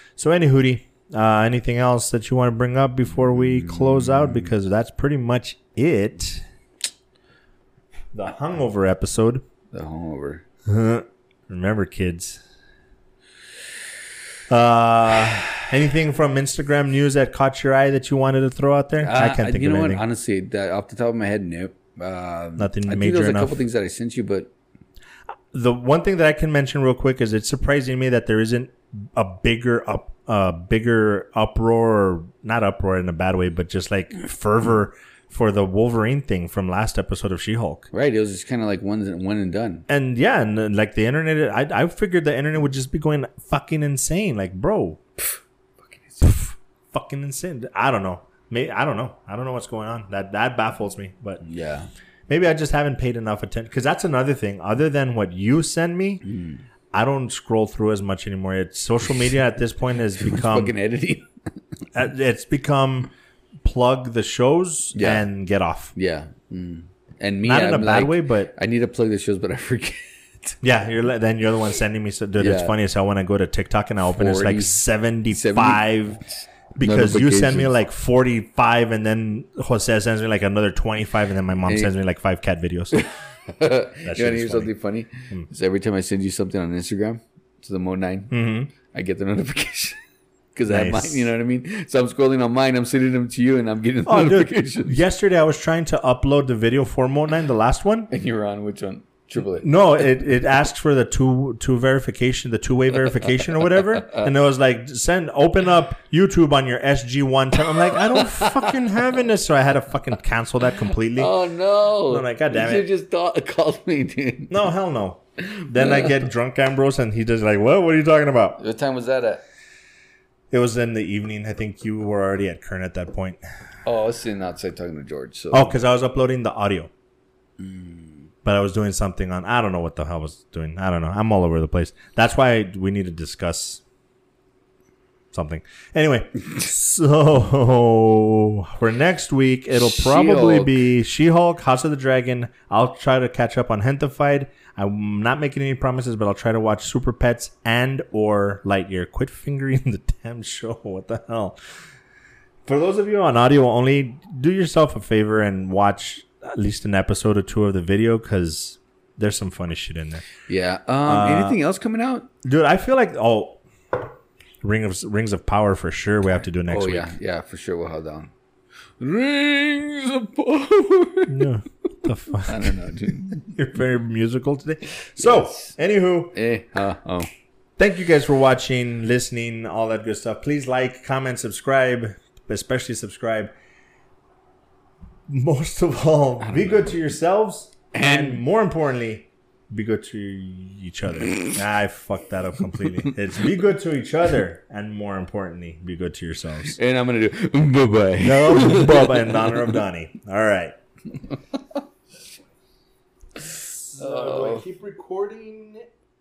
So any hootie, uh, anything else that you want to bring up before we close Mm. out? Because that's pretty much it. The hungover episode. The Hungover. Remember, kids. Uh, anything from Instagram news that caught your eye that you wanted to throw out there? I Uh, can't think You of know anything. what? Honestly, that off the top of my head, nope. Um, Nothing I think major there was a enough. couple things that I sent you, but the one thing that I can mention real quick is it's surprising me that there isn't a bigger up a bigger uproar or not uproar in a bad way, but just like fervor for the Wolverine thing from last episode of She Hulk. right, it was just kind of like one and one and done. And yeah, and then, like the internet, I, I figured the internet would just be going fucking insane. Like, bro, pff, fucking insane. I don't know. May I don't know. I don't know what's going on. That that baffles me. But Yeah, Maybe I just haven't paid enough attention because that's another thing. Other than what you send me, I don't scroll through as much anymore. It's social media at this point has become fucking editing. uh, it's become plug the shows Yeah. and get off. yeah, mm. and me Not in a I'm bad like, way, but I need to plug the shows, but I forget. yeah, you're li- then you're the one sending me. So dude, it's Yeah. funny. So when I go to TikTok and I open, it's like 40, seventy five. Because you send me notifications. like 45, and then Jose sends me like another 25, and then my mom sends me like five cat videos. you want shit to is funny. Hmm. hear something funny? Is every time I send you something on Instagram to the Mo 9 I get the notification. Because I have Mm-hmm. Nice. mine, you know what I mean? So I'm scrolling on mine, I'm sending them to you, and I'm getting the Oh, notification. dude. Yesterday, I was trying to upload the video for Mode 9, the last one. And you're on which one? Triple A. No, it, it asked for the two two verification, the two way verification or whatever, and it was like send open up YouTube on your SG one. I'm like, I don't fucking have it, so I had to fucking cancel that completely. Oh no! No, no, God damn You it. just thought, called me, dude. No, hell no. Then I get drunk Ambrose, and he does like, well, what are you talking about? What time was that at? It was in the evening. I think you were already at Kern at that point. Oh, I was sitting outside talking to George. So Oh, because I was uploading the audio. But I was doing something on. I don't know what the hell I was doing. I don't know. I'm all over the place. That's why we need to discuss something. Anyway, so for next week, it'll probably She-Hulk. be She Hulk, House of the Dragon. I'll try to catch up on Hentified. I'm not making any promises, but I'll try to watch Super Pets and or Lightyear. Quit fingering the damn show. What the hell? for those of you on audio only, do yourself a favor and watch at least an episode or two of the video because there's some funny shit in there. yeah. Um, Uh, anything else coming out? Dude, I feel like oh, Ring of Rings of Power for sure. We have to do next Oh week. yeah, yeah, for sure. We'll hold on. Rings of power. Yeah. the fuck? I don't know, dude. You're very musical today. So, anywho, eh? Uh, oh. thank you guys for watching, listening, all that good stuff. Please like, comment, subscribe, especially subscribe. Most of all, be good to yourselves, and, more importantly, be good to each other. Nah, I fucked that up completely. It's be good to each other, and more importantly, be good to yourselves. And I'm gonna do bye bye. No, Bubba, in honor of Donnie. All right. So, Uh, do I keep recording